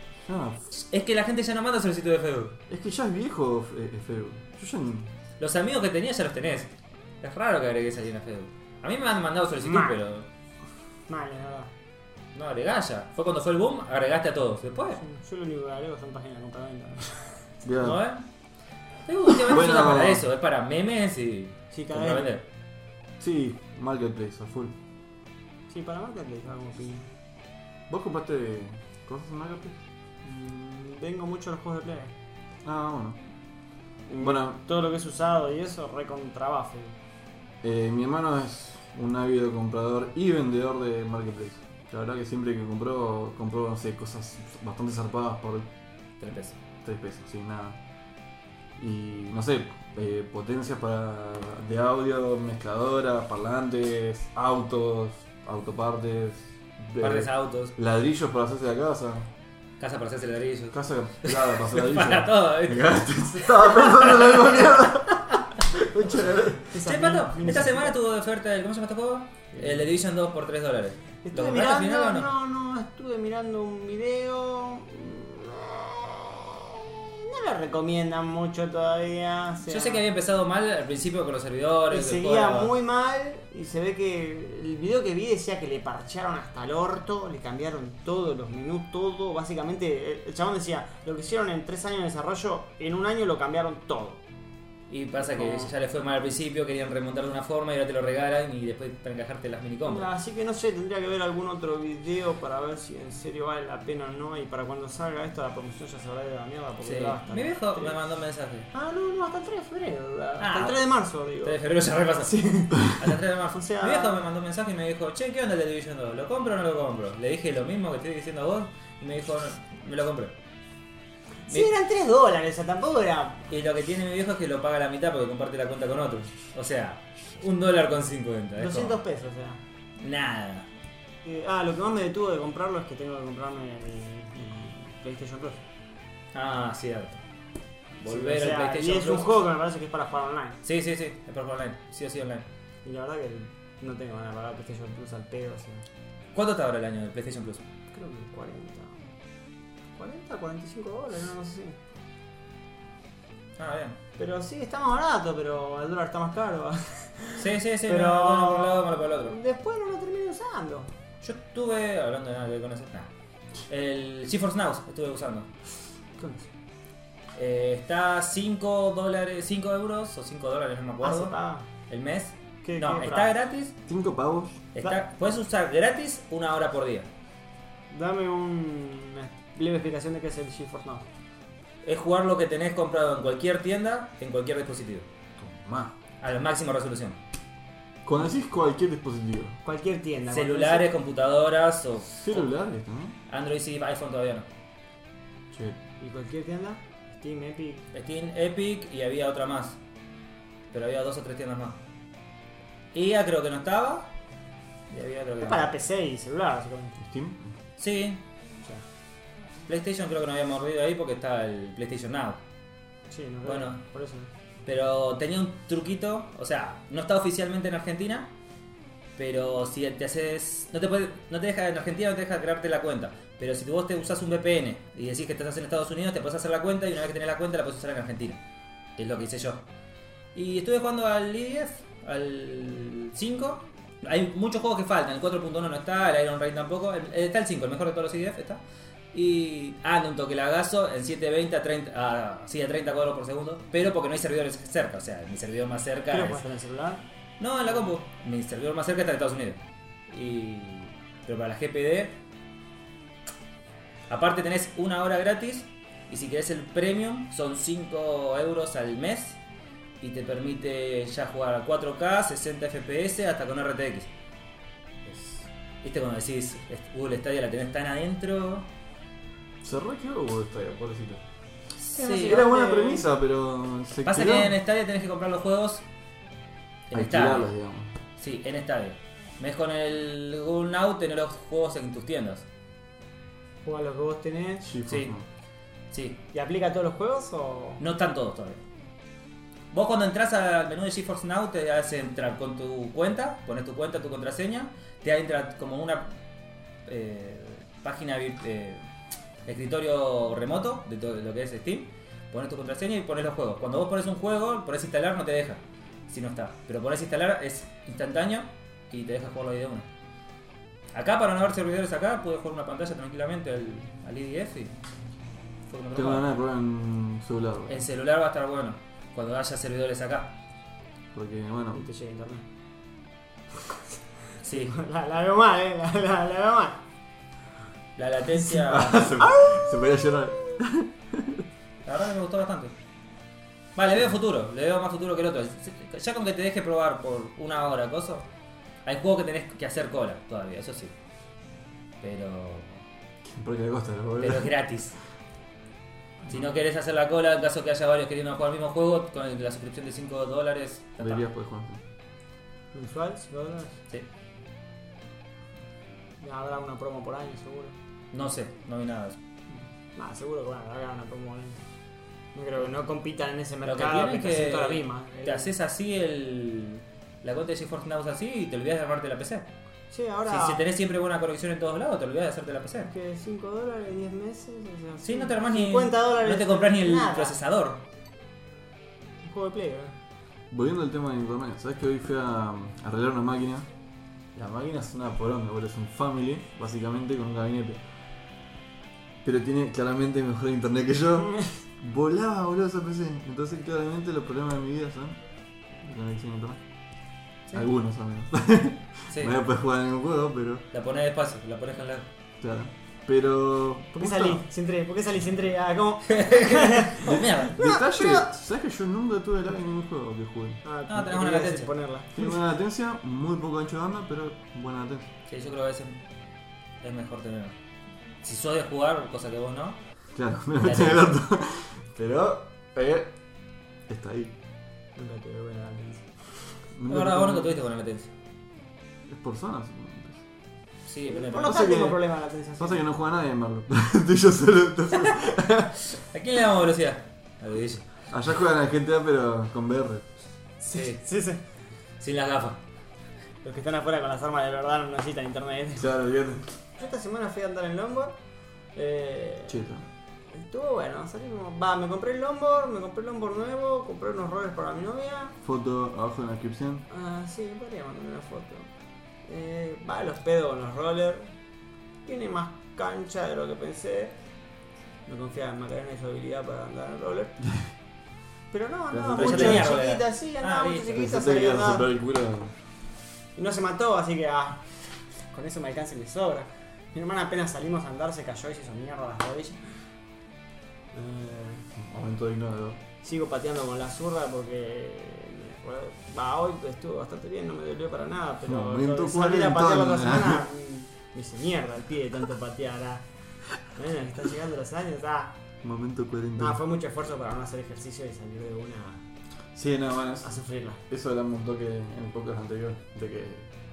No, Es que la gente ya no manda solicitud de Facebook. es que ya es viejo eh, eh, Facebook. Yo ya ni- Los amigos que tenías ya los tenés. Es raro que agregues a alguien a Facebook. A mí me han mandado solicitud, Mal. pero Mal, la verdad. no agregás ya. Fue cuando fue el boom, agregaste a todos. Después, Yo lo único que agrego son páginas de compra-venta. voy a- ¿no eh? Facebook últimamente Bueno. se usa para eso, es para memes y. Sí, cada vez. comprar-vender. Sí, Marketplace, a full. Sí, para Marketplace hago opinión. ¿Vos compraste cosas en Marketplace? Mm, Vengo mucho a los juegos de play. Ah, bueno. Bueno, Todo lo que es usado y eso, recontrabajo. eh, mi hermano es un ávido comprador y vendedor de Marketplace. La verdad que siempre que compró, compró, no sé, cosas bastante zarpadas por Tres pesos. 3 pesos, sin nada. Y no sé, eh, potencias para de audio, mezcladoras, parlantes, autos, autopartes, eh, Partes de autos, ladrillos para hacerse la casa, casa para hacerse ladrillos. casa claro, para hacer Para ladrillos. todo, ¿eh? Me ¿viste? cagaste, Estaba pensando en la misma mierda. Concha de la- Che, Pato, esta semana tuvo de oferta el. ¿Cómo se llama este juego? El The Division 2 por 3 dólares. ¿Lo Estuve compraste al mirando, final o no? no? no, estuve mirando un video. mm, No lo recomiendan mucho todavía. o sea, Yo sé que había empezado mal al principio con los servidores. y que seguía juego- muy mal y se ve que el video que vi decía que le parcharon hasta el orto, le cambiaron todos los menús, todo. Básicamente, el- el chabón decía, lo que hicieron en tres años de desarrollo, en un año lo cambiaron todo. Y pasa que No. ya le fue mal al principio, querían remontar de una forma y ahora te lo regalan y después para encajarte las minicompras. Así que no sé, tendría que ver algún otro video para ver si en serio vale la pena o no. Y para cuando salga esto, la promoción ya se habrá ido a la mierda. Porque Sí. duraba hasta Mi el viejo me 3. mandó un mensaje. Ah, no, no, hasta el 3 de febrero. duraba. Ah. hasta el 3 de marzo, digo. 3 de febrero ya repasa. A las 3 de marzo. O sea- Mi viejo me mandó un mensaje y me dijo, che, ¿qué onda el de Division 2? ¿Lo compro o no lo compro? Le dije lo mismo que estoy diciendo a vos y me dijo, "No, me lo compré. Sí, eran 3 dólares, o sea, tampoco era. Y lo que tiene mi viejo es que lo paga la mitad porque comparte la cuenta con otro. O sea, un dólar con 50. es 200 como pesos, o sea. Nada. Eh, ah, lo que más me detuvo de comprarlo es que tengo que comprarme el, el PlayStation Plus. Ah, cierto. Volver Sí, o sea, al PlayStation Y es un Plus. juego que me parece que es para jugar online. Sí, sí, sí. Es por online. Sí o sí online. Y la verdad que no tengo ganas de pagar PlayStation Plus al pedo, o sea. ¿Cuánto está ahora el año del PlayStation Plus? Creo que 40. 40, 45 dólares, no, no sé. Ah, bien. Pero sí, está más barato, pero el dólar está más caro. Sí, sí, sí, Pero- no, bueno, por un lado, malo por el otro. Después no lo termino usando. Yo estuve, hablando de nada que ver con eso, nada. El GeForce Now estuve usando. ¿Qué onda? Eh, está 5 dólares, 5 euros o 5 dólares, no me Ah, se acuerdo, paga. el mes. ¿Qué- no, qué está plan? gratis. Cinco pavos. Está, puedes usar gratis una hora por día. Ah. Dame un- una leve explicación de qué es el GeForce Now. Es jugar lo que tenés comprado en cualquier tienda, en cualquier dispositivo. Más. A la máxima resolución. Cuando decís cualquier dispositivo. Cualquier tienda. cualquier- Celulares, computadoras o Celulares, ¿no? Android sí, iPhone todavía no. Che. ¿Y cualquier tienda? Steam, Epic. Steam, Epic y había otra más. Pero había dos o tres tiendas más. IA creo que no estaba. Y había creo que Es no. para PC y celular, básicamente. Steam. Sí. O sea, PlayStation creo que no había mordido ahí porque estaba el PlayStation Now. sí, no creo. Bueno. Por eso no. Pero tenía un truquito, o sea, no está oficialmente en Argentina, pero si te haces. No te, puede- no te deja, en Argentina no te deja crearte la cuenta. Pero si vos te usás un VPN y decís que estás en Estados Unidos, te puedes hacer la cuenta y una vez que tenés la cuenta la puedes usar en Argentina. Que es lo que hice yo. Y estuve jugando al IDF, al 5. Hay muchos juegos que faltan, el 4.1 no está, el Iron Raid tampoco. el- eh, está el 5, el mejor de todos los IDF está. Y anda un toque lagazo en 720 a 30, a, sí, a 30 cuadros por segundo, pero porque no hay servidores cerca, o sea, mi servidor más cerca ¿Qué lo es- puedes en el celular? No, en la compu. Mi servidor más cerca está en Estados Unidos. Y... Pero para la GPD... Aparte tenés una hora gratis y si querés el premium son 5 euros al mes y te permite ya jugar a 4K, 60 FPS hasta con RTX. Es- ¿Viste cuando decís "Est- Google Stadia la tenés tan adentro? Se re quedó Google Stadia, pobrecito. Sí, Era buena eh, premisa, pero se Pasa quedó. que en Stadia tenés que comprar los juegos en Stadia. Alquilarlos, digamos. Sí, en Stadia. Ves con el Google Now tener los juegos en tus tiendas. Juega lo que vos tenés. Sí, Sí. por favor. Sí, ¿Y aplica a todos los juegos o.? no están todos todavía. Vos cuando entras al menú de GeForce Now te hace entrar con tu cuenta, pones tu cuenta, tu contraseña, te entra como una eh, página vir- eh, escritorio remoto de todo lo que es Steam, pones tu contraseña y pones los juegos. Cuando vos pones un juego, pones instalar, no te deja, si no está. Pero pones instalar, es instantáneo y te deja jugarlo ahí de uno. Acá, para no haber servidores acá, pude jugar una pantalla tranquilamente al, al IDF y fue como Tengo normal. ganas de probar en celular, bro. En celular va a estar bueno, cuando haya servidores acá. porque bueno, Y te llega internet. Sí, La, la veo mal, eh. La, la- la veo mal. la latencia. se, se podía llorar. La verdad que me gustó bastante. Vale, le veo futuro, le veo más futuro que el otro. Ya con que te deje probar por una hora, cosa. Hay juegos que tenés que hacer cola todavía, eso sí. Pero. Porque le costa, lo Pero es gratis. Si no querés hacer la cola, en caso que haya varios queriendo jugar el mismo juego, con la suscripción de 5 dólares. ya está. Deberías poder jugar. ¿Mensual? ¿5 dólares? Sí. Habrá una promo por año, seguro. No sé, no vi nada de eso. Nah, seguro que bueno, habrá una promo por año. No creo que no compitan en ese Lo que mercado. tiene es que que toda la misma. eh. te haces así el la cuenta de GeForce Now así y te olvidas de armarte la PC. Sí, ahora. Si, si tenés siempre buena conexión en todos lados, te olvidas de hacerte la PC. Que 5 dólares, 10 meses. O sea, Sí, no te armás ni 50 dólares. no te compras ni el nada. procesador. Un juego de play, ¿verdad? Volviendo al tema de internet, ¿sabes que hoy fui a, a arreglar una máquina? La máquina es una poronga, boludo, es un family, básicamente, con un gabinete. Pero tiene claramente mejor internet que yo. Volaba, boludo, esa PC. Entonces, claramente, los problemas de mi vida son la conexión a internet. Sí. Algunos, al menos. Sí. No voy a poder jugar en ningún juego, pero. La pones despacio, la pones en la. Claro. Pero. ¿Por qué justo- salí? Si entré, ¿por qué salí? Si entré, ah, ¿cómo? Oh, mierda. Detalle, pero- ¿sabes que yo nunca tuve lag en ningún juego que jugué? Ah, No, tenés quería una decir latencia. ponerla. Tiene buena latencia, muy poco ancho de onda, pero buena latencia. Sí, yo creo que a veces es mejor tener. Si sos de jugar, cosa que vos no. Claro, me metí en el orto. Pero, eh, está ahí. Nunca tuve buena latencia. Es verdad, vos nunca tuviste buena latencia. Es por zonas. Sí, pero Por lo Pasa tanto, que- tengo problema de latencia. Pasa que no juega nadie, Marlo. Estoy yo solo. entonces- ¿A quién le damos velocidad? A Luigi. Allá juegan a GTA, pero con VR. Sí. Sí, sí. Sin las gafas. Los que están afuera con las armas de verdad no necesitan internet. Claro, bien. Yo esta semana fui a andar en longboard. Eh, cheto. Estuvo bueno, salimos. Va, me compré el longboard, me compré el longboard nuevo, compré unos rollers para mi novia. Foto abajo en la descripción. Ah, sí, podría mandarme una foto. Eh, va a los pedos con los rollers. Tiene más cancha de lo que pensé. No confiaba en Macarena y su habilidad para andar en roller. Pero no, andaba Pero mucho ya de tenía roller. chiquita, sí, andaba Ah, mucho listo. chiquita, Pensaste que sabía ibas a andar. soplar el culo. Y no se mató, así que ah, con eso me alcanza y me sobra. Mi hermana apenas salimos a andar se cayó y se hizo mierda las rodillas. Eh, Momento digno sigo pateando con la zurda porque me acuerdo- va, hoy estuvo bastante bien, no me dolió para nada, pero Momento lo de salir a patear la otra cuarentona. semana mm, me hice mierda el pie de tanto patear. ah. Bueno, están llegando los años, ah. Momento 40. No, fue mucho esfuerzo para no hacer ejercicio y salir de una Sí, no, bueno, es- a sufrirla. eso hablamos un toque en el podcast anterior. De que